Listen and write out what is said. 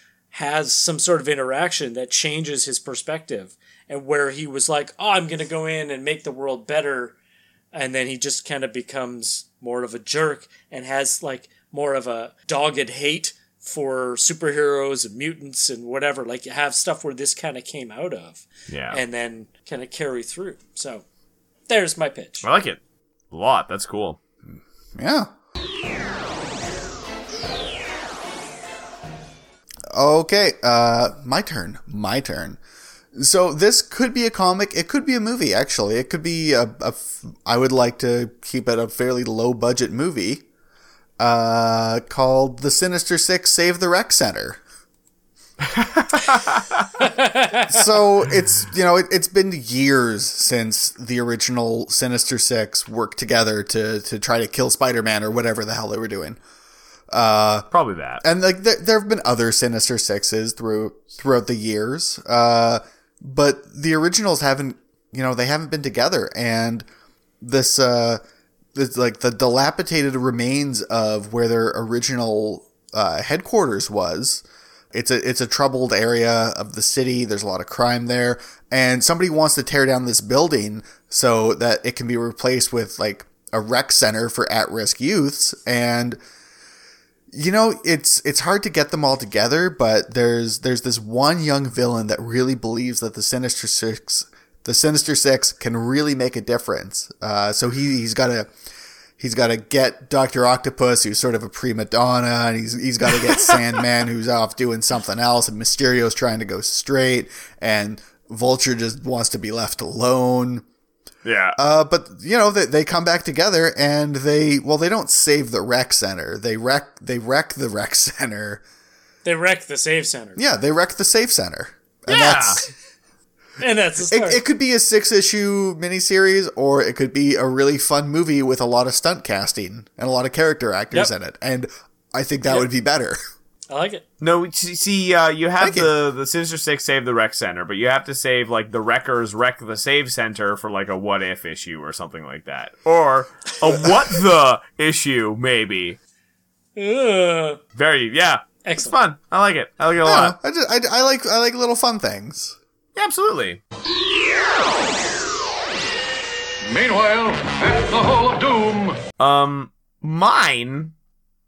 has some sort of interaction that changes his perspective, and where he was like, "Oh, I'm gonna go in and make the world better," and then he just kind of becomes more of a jerk and has like more of a dogged hate for superheroes and mutants and whatever. Like you have stuff where this kind of came out of, Yeah. and then kind of carry through. So there's my pitch. I like it a lot. That's cool. Yeah. Okay, uh, my turn. My turn. So this could be a comic. It could be a movie. Actually, it could be a. a f- I would like to keep it a fairly low budget movie, uh, called The Sinister Six: Save the Rec Center. so it's you know it, it's been years since the original Sinister Six worked together to to try to kill Spider Man or whatever the hell they were doing. Uh, Probably that. and like there, there have been other Sinister Sixes through throughout the years, uh, but the originals haven't you know they haven't been together, and this uh, this like the dilapidated remains of where their original uh, headquarters was. It's a it's a troubled area of the city. There's a lot of crime there, and somebody wants to tear down this building so that it can be replaced with like a rec center for at risk youths. And you know, it's it's hard to get them all together, but there's there's this one young villain that really believes that the Sinister Six, the Sinister Six, can really make a difference. Uh, so he he's got to he's got to get Doctor Octopus, who's sort of a prima donna, and he's he's got to get Sandman, who's off doing something else, and Mysterio's trying to go straight, and Vulture just wants to be left alone. Yeah. Uh, but you know they, they come back together and they well they don't save the rec center they wreck they wreck the rec center They wreck the save center, yeah they wreck the safe center and Yeah. that's and that's the it, it could be a six issue miniseries or it could be a really fun movie with a lot of stunt casting and a lot of character actors Yep. in it and I think that Yep. would be better I like it. No, see, see, uh, you have Thank you. the the Sinister Six save the rec center, but you have to save like the wreckers wreck the save center for like a what if issue or something like that, or a what the issue maybe. Ugh. Very yeah, it's fun. I like it. I like it a lot. don't I, just, I, I like I like little fun things Yeah, absolutely. Meanwhile, at the Hall of Doom. Um, mine,